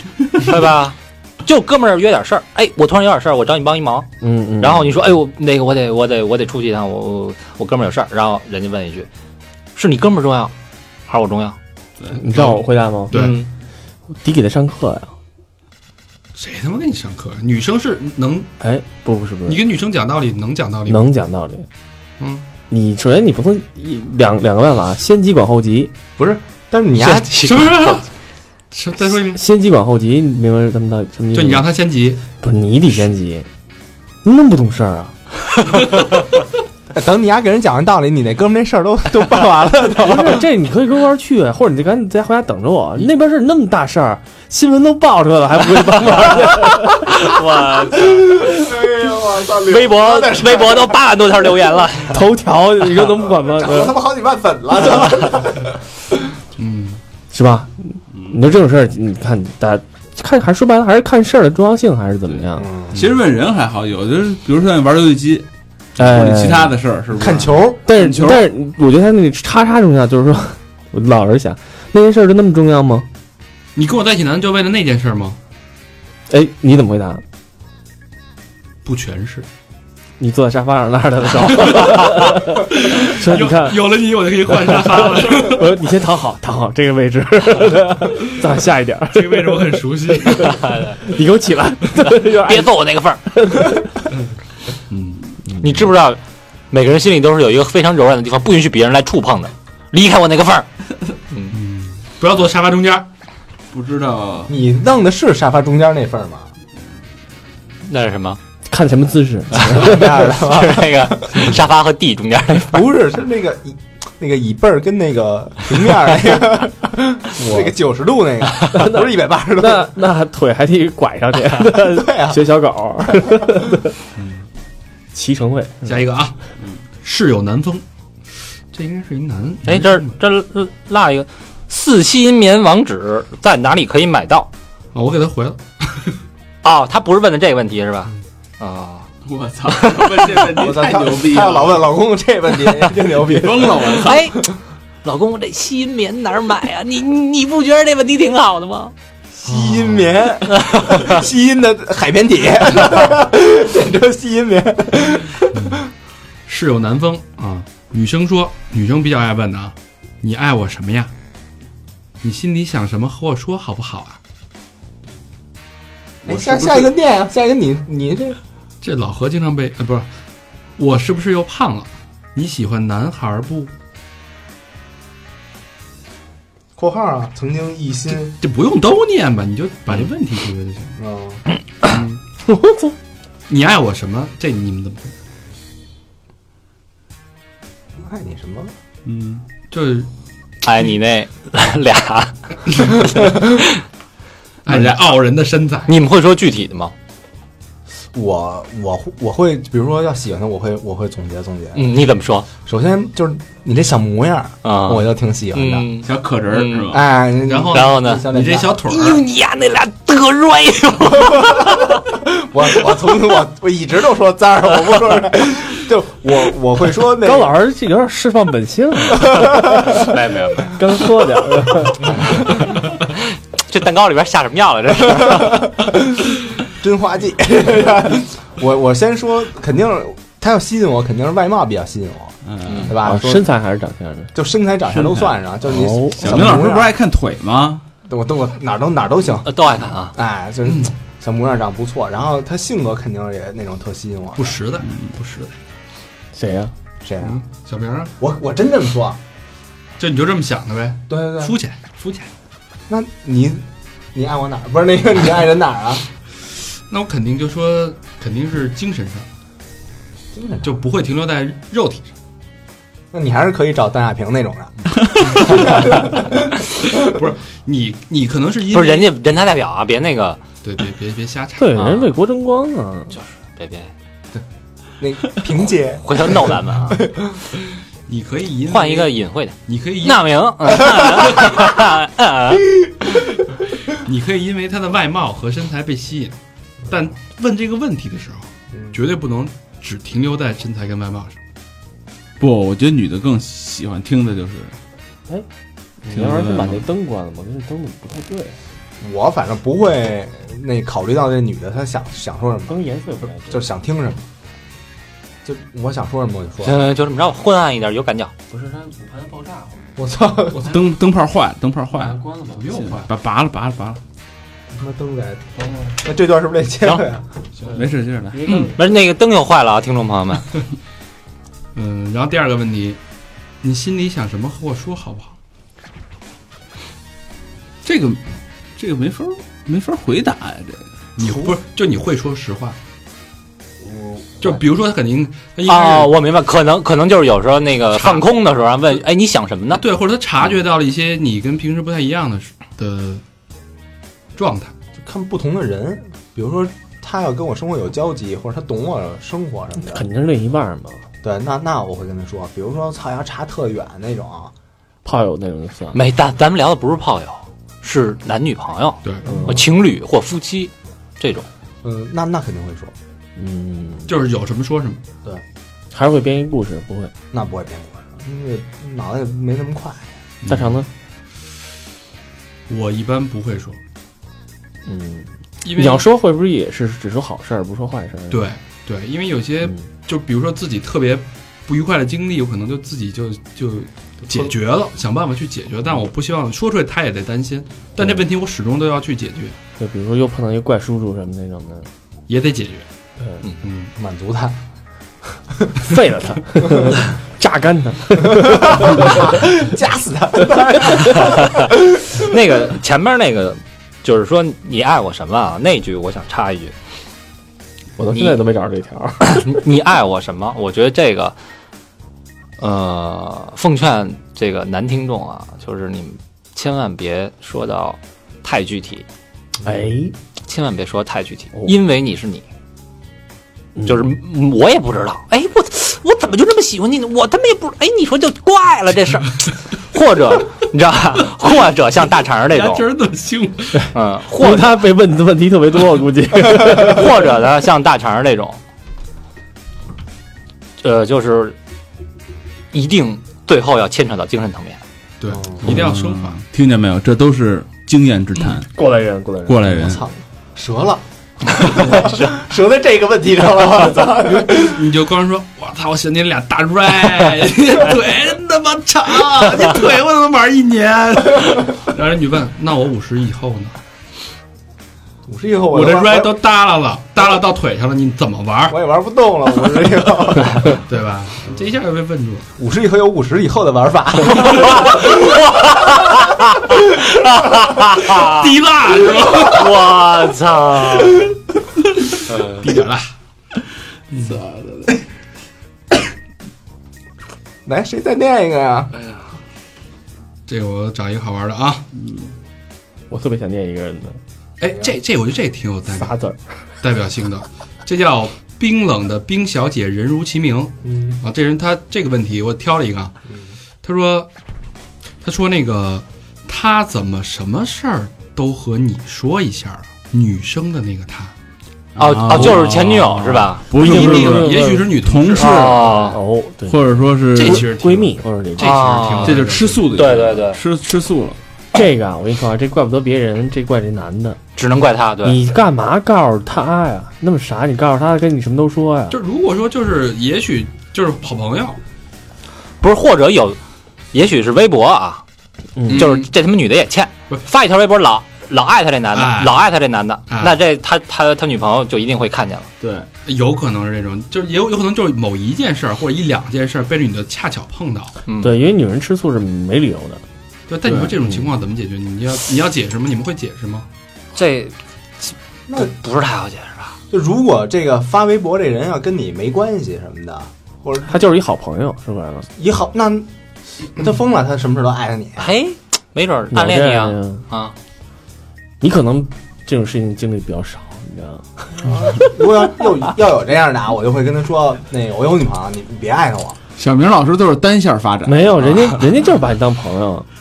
对吧？就哥们儿约点事儿，哎，我突然有点事儿，我找你帮一忙，嗯嗯，然后你说，哎，我那个我得我得我得出去一趟，我我我哥们儿有事儿，然后人家问一句，是你哥们儿重要还是我重要？嗯你知道我回答吗？对嗯我得给他上课呀。谁他妈给你上课？女生是能哎，不不是不你是，跟女生讲道理能讲道理吗？能讲道理。嗯，你首先你不能一两两个办法，先急管后急，但是你还什么什么 什么？再说一遍，嗯先急管后急，你明白他们道什么意思吗？就你让她先急，不是你得先急，你那么不懂事儿啊？等你丫给人讲完道理，你那哥们那事儿都都办完了。 不是，这你可以跟我一块儿去，或者你就赶紧在回家等着我。那边是那么大事儿，新闻都爆出来了，还不会帮忙？我微博微博都八万多条留言了， 头条你说能不管吗？我 他妈好几万粉了，嗯，是吧？你说这种事儿，你看大家看，还说白了还是看事儿的重要性，还是怎么样？其实问人还好，有的是比如说像玩游戏机或哎者，其他的事儿，是不 是？看球但看是球但是，我觉得他那个叉叉重要，就是说，我老是想那件事儿就那么重要吗？你跟我在一起难道就为了那件事吗？哎，你怎么回答？不全是，你坐在沙发上拉着他的 手，说你看，有了你，我就可以换沙发了。 我说你先躺好，躺好这个位置，再往下一点儿，这个位置我很 熟悉。你给我起来， 就是别揍我那个份儿。嗯，你知不知道，每个人心里都是有一个非常柔软的地方，不允许别人来触碰的。离开我那个缝儿，不要坐沙发中间儿， 不知道你弄的是沙发中间那份儿 吗？那是什么？看什么姿 势？那样的吗就是 那个沙发和地中间。不是，是那个椅那个椅背儿跟那个平面儿那 个那个九十度那个，不是一百八十度。那那腿还得拐上 去，对啊，学小 狗，嗯骑乘位。下一个啊，嗯室友南风，这应该是一男。哎，这儿这儿落一个四吸银棉网址在哪里可以买到？啊，我给他回了。哦，他不是问的这个问题是吧？啊、 我操，问这问我题操，太他牛逼啊他要了，老问老公这 问题，真牛逼。疯了我操！哎，老公，我这吸银棉哪儿买啊？你你不觉得这问题挺好的吗？吸音棉， 吸音的海绵 体，简直吸音棉。室友南风啊，女生说，女生比较爱问的啊，你爱我什么呀？你心里想什么和我说好不好啊？我是下不是哎下一个念啊，下一个你你这这老何经常被呃不是，我是不是又胖了？你喜欢男孩儿不？括号啊，曾经一心这不用都念吧，你就把这问题解决就行了。啊，嗯我操！你爱我什么？这你们怎么回？爱你什么？嗯，就是哎，你那俩，爱人家傲人的身材，你们会说具体的吗？我我会我会，比如说要喜欢的，我会我会总结总结。嗯，你怎么说？首先就是你这小模样儿，啊我就挺喜欢的。嗯，小可人儿嗯是吧？哎，然后然后呢？小你脸这蛋小腿哟，儿，你呀，那俩德瑞，我我从我我一直都说脏儿，我不说是，就我我会说那高老师这有点释放本性了，啊 没有没有没有，刚说点儿，这蛋糕里边下什么药了？这是真花季。 我我先说，肯定是他要吸引我，肯定是外貌比较吸引我，嗯，对吧？啊说身材还是长相呢？就身材长相都算上，就是你哦小明啊老师不是爱，爱看腿吗？我都我哪儿都哪儿都行，呃都爱看啊。哎，就是小模样长得不错，然后他性格肯定也那种特吸引我。不实在，不实在。谁呀？谁啊？嗯，小明儿，我我真这么说，就你就这么想的呗？对对啊对，肤浅，肤浅。那你你爱我哪儿？不是那个你爱人哪儿啊？ 那我肯定就说，肯定是精神上，精神上就不会停留在肉体上。 那你还是可以找邓亚萍那种的。你你可能是因 为不是人家人大代表啊，别那个，对别别别瞎插对，人为国争光啊！别别，那萍姐，回头弄咱们 啊，你可以因为换一个，隐晦的。你可以因那嗯明，你可以因为他的外貌和身材被吸引，但问这个问题的时候，嗯绝对不能只停留在身材跟外貌上。不，我觉得女的更喜欢听的就是你要是先把那灯关了吗？那灯怎么不太对？我反正不会那考虑到这女的她想想说什么，灯颜色不太对。就是想听什么，就我想说什么我就说。行，呃就这么着，昏暗一点，有感觉。不是它午盘爆炸， 我操，他灯灯泡坏了，灯泡坏了，关了吧不用换，拔拔了拔了拔了，妈灯在，那这段是不是得切了呀？没事，接着来。不是那个灯又坏了啊，听众朋友们。嗯，然后第二个问题，你心里想什么和我说好不好？这个这个没法儿没法儿回答呀，这个你不是就你会说实话？我就比如说他肯定他一哦，啊开始我明白，可能可能就是有时候那个放空的时候啊问，哎，你想什么呢？对，或者他察觉到了一些你跟平时不太一样的的状态。就看不同的人，比如说他要跟我生活有交集，或者他懂我生活什么的肯，定是另一半嘛，对，那那我会跟他说，比如说操要查特远那种，啊炮友那种就算。没，咱咱们聊的不是炮友，是男女朋友、对，呃情侣或夫妻这种。嗯，那那肯定会说，嗯，就是有什么说什么。还是会编一故事，不会。那不会变我因为脑袋没那么快。大肠呢？我一般不会说，嗯，因为你要说会不会也是只说好事儿，不说坏事儿？对对，因为有些嗯，就比如说自己特别不愉快的经历，我可能就自己就就解决了，想办法去解决。但我不希望说出来，他也得担心。但这问题我始终都要去解决，就比如说又碰到一个怪叔叔什么那种的，也得解决。对，嗯，满足他，废了他， 榨干他。夹死他！那个前面那个就是说你爱我什么啊？那句我想插一句，我到现在都没找着这条。 你你爱我什么？我觉得这个，呃，奉劝这个男听众啊，就是你们千万别说到太具体，哎，千万别说太具体哦，因为你是你，嗯就是嗯我也不知道，哎，我我怎么就这么喜欢你呢？我他妈也不，哎，你说就怪了这事儿， 或者你知道吧？或者像大肠儿那家种，真那么幸福，嗯，因或者为他被问的问题特别多，我估计。 或者呢，像大肠儿那种，呃，就是一定最后要牵扯到精神层面。对，一定要升华。嗯听见没有？这都是经验之谈，过来人，过来人，过来人我。操，折 了，折在这个问题上了。我操，你就光说，我操，我想你俩大 right，你腿那么长，你腿我能玩一年。然后人家问，那我五十以后呢？我是以后我这玩 red 都耷拉了，耷拉到腿上了，你怎么玩儿？我也玩不动了，五十以后，对吧？这一下就被问住了。五十以后有五十以后的玩法， 滴蜡是吧？ 我操！滴点嗯蜡。来谁再念一个呀？这个我找一个好玩的啊！我特别想念一个人的哎，这这我觉得这挺有代表仨字儿，代表性的，这叫冰冷的冰小姐，人如其名。嗯啊，这人他这个问题我挑了一个啊，他说，他说那个他怎么什么事儿都和你说一下儿女生的那个他，哦哦，就是前女友是吧？不是一不是不定是，也许是女同同事事，哦，哦，对，或者说是这其实挺闺，蜜或者这这其实挺好哦的这就是吃素的，对对对吃吃素了。这个啊，我跟你说啊，这怪不得别人，这怪这男的。只能怪他。对，你干嘛告诉他哎呀？那么傻，你告诉他跟你什么都说呀？就如果说就是也许就是好朋友，不是，或者有，也许是微博啊，嗯就是这他妈女的也欠不是，发一条微博老老艾特这男哎的，老艾特这男的，哎那这他他他女朋友就一定会看见了。对，有可能是这种，就是也有有可能就是某一件事儿或者一两件事儿被你的恰巧碰到，嗯，，对，因为女人吃醋是没理由的。对，但你说对这种情况怎么解决？你要你要解释吗？你们会解释吗？这那不不是太好解释吧？就如果这个发微博这人要跟你没关系什么的，或者他就是一好朋友，是不是？也好，那他疯了，他什么事都爱着你。哎嘿，没准儿有暗恋这你样啊的呀啊！你可能这种事情经历比较少，你知道吗？如果要要要有这样的啊，我就会跟他说，那个我有女朋友，你你别爱上我。小明老师都是单线发展，没有，人家人家就是把你当朋友，